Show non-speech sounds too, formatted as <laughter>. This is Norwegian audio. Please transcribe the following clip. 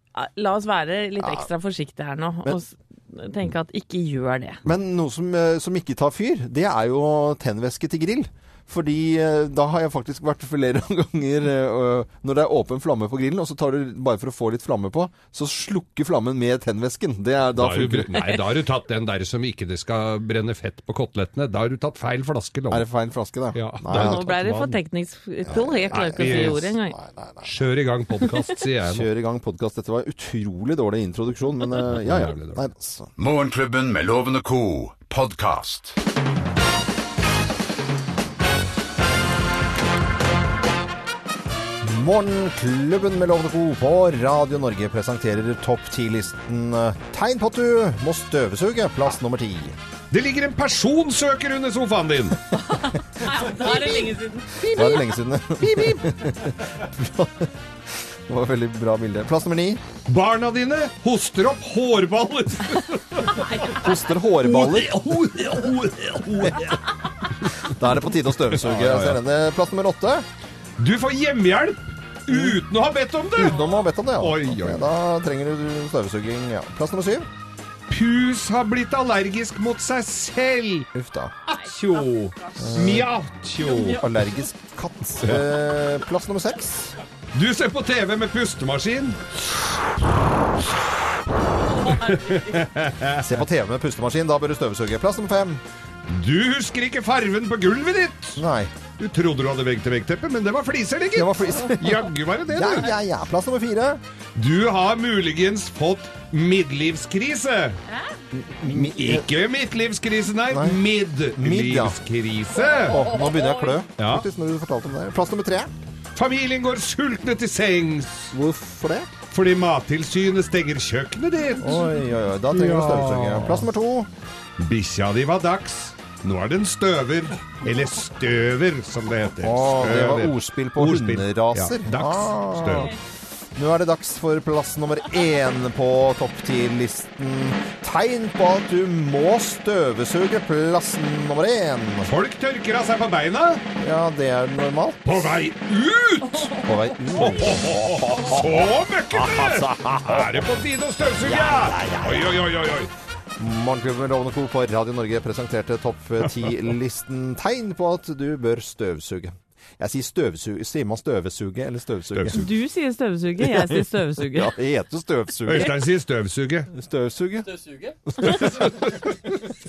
La oss være litt ekstra forsiktige her nå, s- tenke at ikke gjør det. Men noe som, eh, som ikke tar fyr, det er jo tennvæske til grill. Fordi eh, da har jeg faktisk vært flere <laughs> ganger eh, når det er åpen flamme på grillen, og så tar du bare for å få litt flamme på, så slukker flammen med tennvæsken. Det er, da Da funker det. nei, da har du tatt den der som ikke det skal brenne fett på kotelettene. Da har du tatt feil flaske. Lov. Er det feil flaske, da? Ja, Nei, det er. Nå ble det for teknisk tull. Jeg klarer ikke å si ordet engang. Kjør i gang podkast, sier jeg nå. <laughs> Kjør i gang podkast. Dette var utrolig dårlig introduksjon, men eh, ja ja. Nei, altså. Morgenklubben med Lovende og co. podkast. Morgenklubben med Lovende Co. på Radio Norge presenterer topp 10-listen eh, Tegn på at du må støvsuge. Plass nummer ti. Det ligger en personsøker under sofaen din! <laughs> Da er det lenge siden. Da er det lenge siden. <laughs> Det var et veldig bra bilde. Plass nummer ni. Barna dine hoster opp hårballer! <laughs> Hoster hårballer. Da er det på tide å støvsuge. Ja, ja, ja. Plass nummer åtte. Du får hjemmehjelp uten å ha bedt om det! Uten å ha bedt om det, ja. Oi, oi. Okay, Da trenger du støvsuging. Ja. Plass nummer syv. Pus har blitt allergisk mot seg selv! Uff da. Atjo. Mjau-tjo. Allergisk katt. Eh, plass nummer seks. Du ser på TV med pustemaskin. <laughs> Se på TV med pustemaskin. Da bør du støvsuge. Plass nummer fem. Du husker ikke farven på gulvet ditt! Nei. Du trodde du hadde vegg-til-vegg-teppe, men det var fliser, det, Det var gitt. <laughs> Jaggu var det det, Ja, du. ja, ja. Plass nummer fire. Du har muligens fått midtlivskrise. Mi Ikke midtlivskrise, nei. Nei. Midtlivskrise. Å, nå begynner jeg å klø. Ja. Faktisk, når du fortalte om det. Plass nummer tre. Familien går sultne til sengs Hvorfor det? fordi Mattilsynet stenger kjøkkenet ditt. Oi, oi, oi. Da trenger du Ja. støvsuge. Plass nummer to. Bikkja di var dags. Nå er det en støver. Eller støver, som det heter. Å, det var ordspill på Ordspill. hunderaser. Ja, dags. Ah. Nå er det dags for plass nummer én på topp ti-listen. Tegn på at du må støvsuge. Plass nummer én. Folk tørker av seg på beina. Ja, det er normalt. På vei ut! På vei ut. Så møkkete! Er det på tide å støvsuge? Oi, oi, oi, oi. Morgenklubben Lovende Co. på Radio Norge presenterte topp ti-listen. Tegn på at du bør støvsuge. Jeg sier støvsuge. Sier man støvesuge eller støvsuge? Støvsuge. Du sier støvsuge, jeg sier støvsuge. Ja, det heter støvsuge. Øystein sier støvsuge. Støvsuge. <laughs>